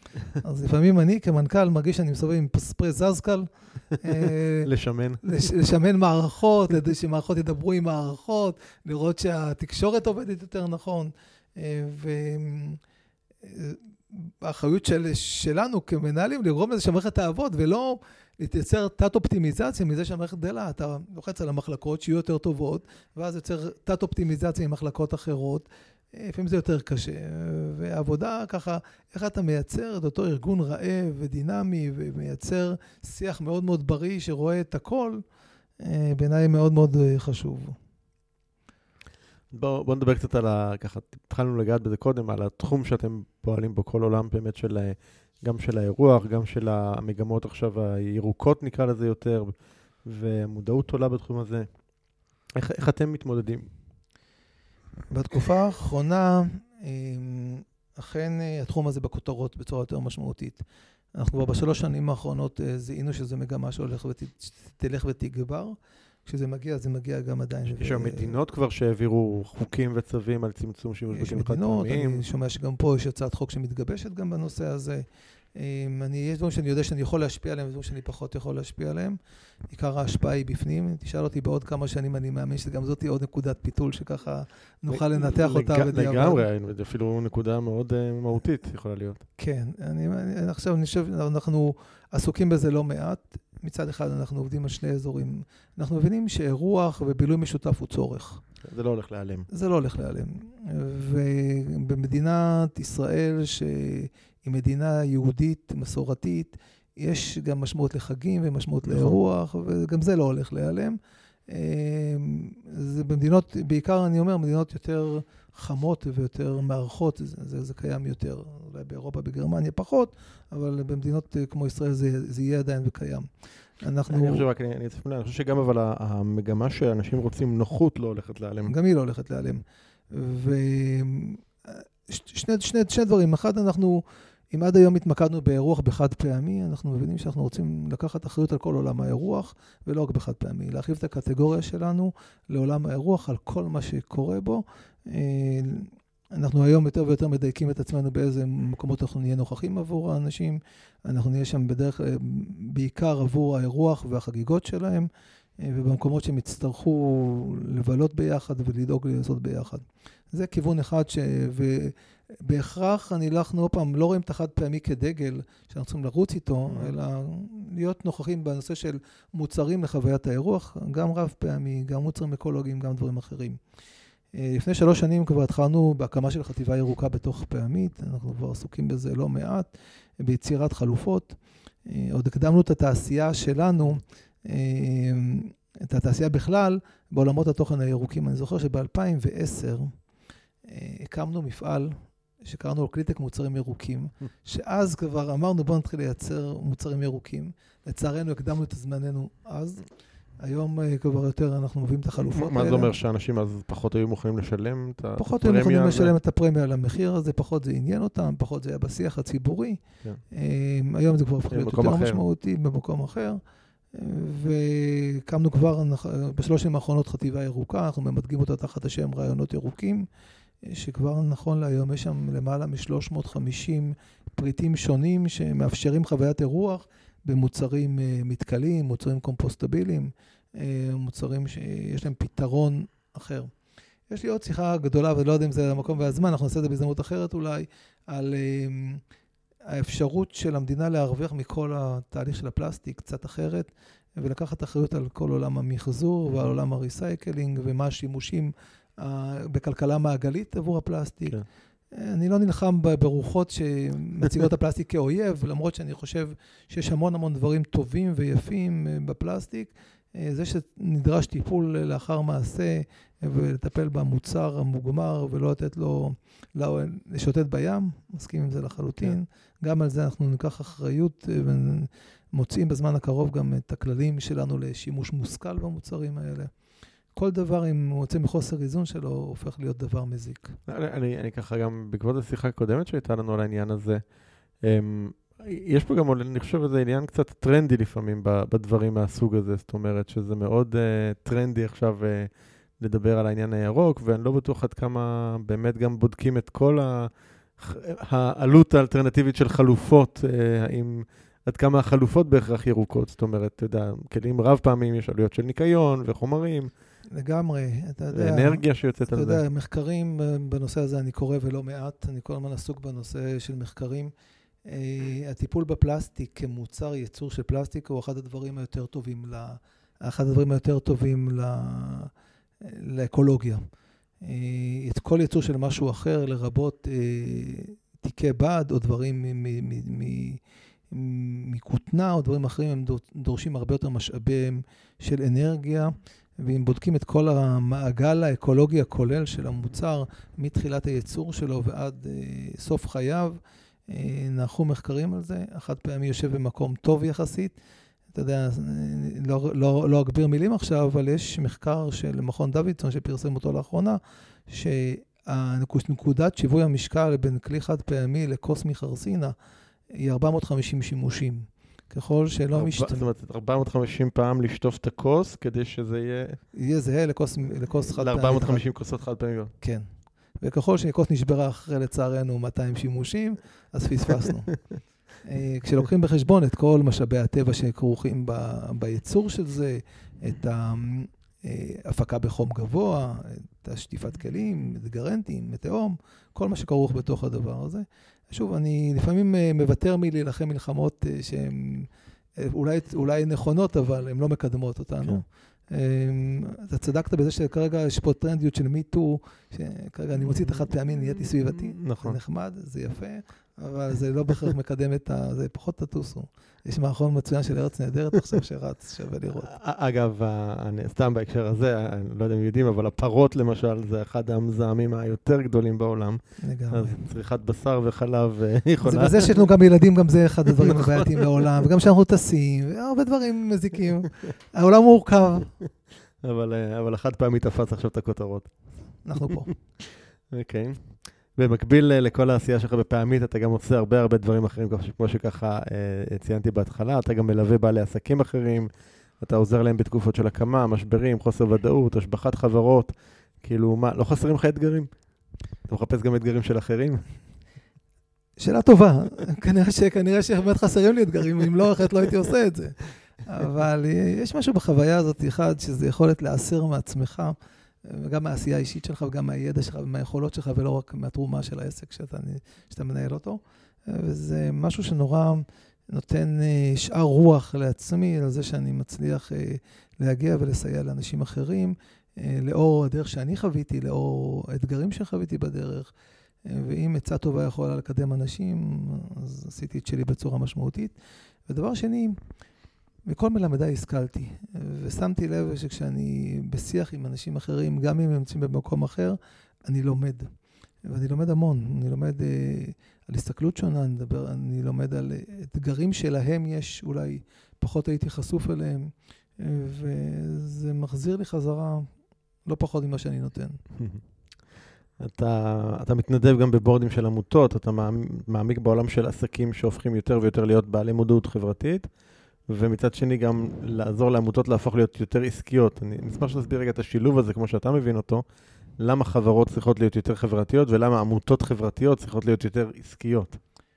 אז לפעמים אני כמנכ"ל מרגיש שאני מסתובב עם ספרי זזקל. אה, לשמן. לשמן מערכות, שמערכות ידברו עם מערכות, לראות שהתקשורת עובדת יותר נכון. אה, והאחריות של, שלנו כמנהלים לגרום לזה שהמערכת תעבוד, ולא תייצר תת-אופטימיזציה מזה שהמערכת גדלה. אתה לוחץ על המחלקות שיהיו יותר טובות, ואז יוצר תת-אופטימיזציה עם מחלקות אחרות. לפעמים זה יותר קשה. ועבודה ככה, איך אתה מייצר את אותו ארגון רעב ודינמי ומייצר שיח מאוד מאוד בריא שרואה את הכל, אה, בעיניי מאוד מאוד אה, חשוב. בואו בוא נדבר קצת על ה... ככה, התחלנו לגעת בזה קודם, על התחום שאתם פועלים בו, כל עולם באמת של אה, גם של האירוח, גם של המגמות עכשיו הירוקות נקרא לזה יותר, ומודעות עולה בתחום הזה. איך, איך אתם מתמודדים? בתקופה האחרונה, אמ, אכן אה, התחום הזה בכותרות בצורה יותר משמעותית. אנחנו כבר בשלוש שנים האחרונות אה, זיהינו שזו מגמה שהולך ותלך ותגבר. כשזה מגיע, זה מגיע גם עדיין. יש שם מדינות כבר שהעבירו חוקים וצווים על צמצום שימוש בכלים חד פעמיים. יש מדינות, אני שומע שגם פה יש הצעת חוק שמתגבשת גם בנושא הזה. אני, יש דברים שאני יודע שאני יכול להשפיע עליהם, ודברים שאני פחות יכול להשפיע עליהם. עיקר ההשפעה היא בפנים. תשאל אותי בעוד כמה שנים, אני מאמין שגם זאת תהיה עוד נקודת פיתול, שככה נוכל לנתח אותה בדיעבד. לגמרי, אפילו נקודה מאוד אה, מהותית יכולה להיות. כן, אני, עכשיו אני חושב, אנחנו עסוקים בזה לא מעט. מצד אחד אנחנו עובדים על שני אזורים. אנחנו מבינים שאירוח ובילוי משותף הוא צורך. זה לא הולך להיעלם. זה לא הולך להיעלם. ובמדינת ישראל, שהיא מדינה יהודית, מסורתית, יש גם משמעות לחגים ומשמעות נכון. לאירוח, וגם זה לא הולך להיעלם. אמ, זה במדינות, בעיקר אני אומר, מדינות יותר חמות ויותר מארחות, זה, זה, זה קיים יותר. אולי באירופה, בגרמניה פחות, אבל במדינות כמו ישראל זה, זה יהיה עדיין וקיים. אנחנו... אני חושב, רק אני, אני, אני חושב שגם אבל המגמה שאנשים רוצים נוחות לא הולכת להיעלם. גם היא לא הולכת להיעלם. ושני שני, שני דברים. אחד, אנחנו, אם עד היום התמקדנו באירוח בחד פעמי, אנחנו מבינים שאנחנו רוצים לקחת אחריות על כל עולם האירוח, ולא רק בחד פעמי. להרחיב את הקטגוריה שלנו לעולם האירוח, על כל מה שקורה בו. אה, אנחנו היום יותר ויותר מדייקים את עצמנו באיזה מקומות אנחנו נהיה נוכחים עבור האנשים. אנחנו נהיה שם בדרך, בעיקר עבור האירוח והחגיגות שלהם, אה, ובמקומות שהם יצטרכו לבלות ביחד ולדאוג לעשות ביחד. זה כיוון אחד ש... ובהכרח אני אנחנו עוד פעם לא רואים את החד פעמי כדגל שאנחנו צריכים לרוץ איתו, mm-hmm. אלא להיות נוכחים בנושא של מוצרים לחוויית האירוח, גם רב פעמי, גם מוצרים אקולוגיים, גם דברים אחרים. אה, לפני שלוש שנים כבר התחלנו בהקמה של חטיבה ירוקה בתוך פעמית, אנחנו כבר עסוקים בזה לא מעט, ביצירת חלופות. אה, עוד הקדמנו את התעשייה שלנו, אה, את התעשייה בכלל, בעולמות התוכן הירוקים. אני זוכר שב-2010 הקמנו מפעל שקראנו לו קליטק מוצרים ירוקים, שאז כבר אמרנו בואו נתחיל לייצר מוצרים ירוקים. לצערנו הקדמנו את זמננו אז. היום אה, כבר יותר אנחנו מביאים את החלופות האלה. מה זה אומר שאנשים אז פחות היו מוכנים לשלם את הפרמיה? פחות היו מוכנים לשלם את הפרמיה על המחיר הזה, פחות זה עניין אותם, פחות זה היה בשיח הציבורי. כן. אמ, היום זה כבר הפך להיות יותר. משמעותי במקום אחר. והקמנו כבר בשלוש שנים האחרונות חטיבה ירוקה, אנחנו ממדגים אותה תחת השם רעיונות ירוקים, שכבר נכון להיום יש שם למעלה מ-350 פריטים שונים שמאפשרים חוויית אירוח. במוצרים אה, מתכלים, מוצרים קומפוסטביליים, אה, מוצרים שיש להם פתרון אחר. יש לי עוד שיחה גדולה, ולא יודע אם זה המקום והזמן, אנחנו נעשה את זה בהזדמנות אחרת אולי, על אה, האפשרות של המדינה להרוויח מכל התהליך של הפלסטיק קצת אחרת, ולקחת אחריות על כל עולם המחזור ועל עולם הריסייקלינג, ומה השימושים בכלכלה מעגלית עבור הפלסטיק. כן. אני לא נלחם ברוחות שמציגות את הפלסטיק כאויב, למרות שאני חושב שיש המון המון דברים טובים ויפים אה, בפלסטיק. אה, זה שנדרש טיפול לאחר מעשה ולטפל במוצר המוגמר ולא לתת לו לשוטט בים, מסכים עם זה לחלוטין. כן. גם על זה אנחנו ניקח אחריות ומוצאים בזמן הקרוב גם את הכללים שלנו לשימוש מושכל במוצרים האלה. כל דבר, אם הוא יוצא מחוסר איזון שלו, הופך להיות דבר מזיק. אני, אני, אני ככה גם, בעקבות השיחה הקודמת שהייתה לנו על העניין הזה, אמ, יש פה גם, אני חושב, איזה עניין קצת טרנדי לפעמים בדברים מהסוג הזה, זאת אומרת שזה מאוד uh, טרנדי עכשיו uh, לדבר על העניין הירוק, ואני לא בטוח עד כמה באמת גם בודקים את כל ה... העלות האלטרנטיבית של חלופות, uh, האם... עד כמה החלופות בהכרח ירוקות, זאת אומרת, אתה יודע, כלים רב פעמים יש עלויות של ניקיון וחומרים. לגמרי, אתה יודע. אנרגיה שיוצאת על זה. אתה יודע, מחקרים אה, בנושא הזה אני קורא ולא מעט, אני כל הזמן עסוק בנושא של מחקרים. Uh, הטיפול בפלסטיק כמוצר ייצור של פלסטיק הוא אחד הדברים היותר טובים, ל... אחד הדברים היותר טובים ל... לאקולוגיה. Uh, את כל ייצור של משהו אחר, לרבות תיקי בד או דברים מכותנה או דברים אחרים, הם דורשים הרבה יותר משאבים של אנרגיה. ואם בודקים את כל המעגל האקולוגי הכולל של המוצר, מתחילת הייצור שלו ועד אה, סוף חייו, אה, נערכו מחקרים על זה. החד פעמי יושב במקום טוב יחסית. אתה יודע, לא, לא, לא אגביר מילים עכשיו, אבל יש מחקר של מכון דוידסון שפרסם אותו לאחרונה, שנקודת שיווי המשקל בין כלי חד פעמי לכוס מחרסינה היא 450 שימושים. ככל שלא משתנה. זאת אומרת, 450 פעם לשטוף את הכוס, כדי שזה יהיה... יהיה זהה לכוס, לכוס חד פעמי. ל-450 כוסות חד פעמיות. כן. וככל שכוס נשברה אחרי, לצערנו, 200 שימושים, אז פספסנו. אה, כשלוקחים בחשבון את כל משאבי הטבע שכרוכים ב, בייצור של זה, את ההפקה אה, בחום גבוה, את השטיפת כלים, את גרנטים, את תהום, כל מה שכרוך בתוך הדבר הזה. שוב, אני לפעמים אה, מוותר מלהילחם מלחמות אה, שהן אה, אולי, אולי נכונות, אבל הן לא מקדמות אותנו. כן. אתה צדקת בזה שכרגע יש פה טרנדיות של מיטו, שכרגע אני מוציא את החד פעמי, נהייתי סביבתי. נכון. זה נחמד, זה יפה, אבל זה לא בהכרח מקדם את ה... זה פחות תטוסו. יש מערכון מצוין של ארץ נהדרת עכשיו שרץ, שווה לראות. אגב, אני סתם בהקשר הזה, אני לא יודע אם יודעים, אבל הפרות למשל, זה אחד המזהמים היותר גדולים בעולם. לגמרי. אז צריכת בשר וחלב אה, יכולה... זה בזה שיש לנו גם ילדים, גם זה אחד הדברים נכון. הבעייתיים בעולם, וגם שאנחנו טסים, והרבה דברים מזיקים. העולם מורכב. אבל, אה, אבל החד פעמי תפס עכשיו את הכותרות. אנחנו פה. אוקיי. במקביל אה, לכל העשייה שלך בפעמית, אתה גם עושה הרבה הרבה דברים אחרים, כמו שככה אה, ציינתי בהתחלה, אתה גם מלווה בעלי עסקים אחרים, אתה עוזר להם בתקופות של הקמה, משברים, חוסר ודאות, השבחת חברות, כאילו, מה, לא חסרים לך אתגרים? אתה מחפש גם אתגרים של אחרים? שאלה טובה. כנראה, ש, כנראה שבאמת חסרים לי אתגרים, אם לא, אחרת לא הייתי עושה את זה. אבל אה, יש משהו בחוויה הזאת, אחד, שזה יכולת להסיר מעצמך. וגם מהעשייה האישית שלך וגם מהידע שלך ומהיכולות שלך, ולא רק מהתרומה של העסק שאתה, שאתה מנהל אותו. וזה משהו שנורא נותן אה, שאר רוח לעצמי, על זה שאני מצליח אה, להגיע ולסייע לאנשים אחרים, אה, לאור הדרך שאני חוויתי, לאור האתגרים שחוויתי בדרך. ואם עצה טובה יכולה לקדם אנשים, אז עשיתי את שלי בצורה משמעותית. ודבר שני, מכל מלמדיי השכלתי, ושמתי לב שכשאני בשיח עם אנשים אחרים, גם אם הם נמצאים במקום אחר, אני לומד. ואני לומד המון, אני לומד uh, על הסתכלות שונה, אני, מדבר, אני לומד על אתגרים שלהם יש, אולי פחות הייתי חשוף אליהם, וזה מחזיר לי חזרה לא פחות ממה שאני נותן. אתה, אתה מתנדב גם בבורדים של עמותות, אתה מעמיק בעולם של עסקים שהופכים יותר ויותר להיות בעלי מודעות חברתית. ומצד שני גם לעזור לעמותות להפוך להיות יותר עסקיות. אני אשמח שתסביר רגע את השילוב הזה, כמו שאתה מבין אותו, למה חברות צריכות להיות יותר חברתיות ולמה עמותות חברתיות צריכות להיות יותר עסקיות.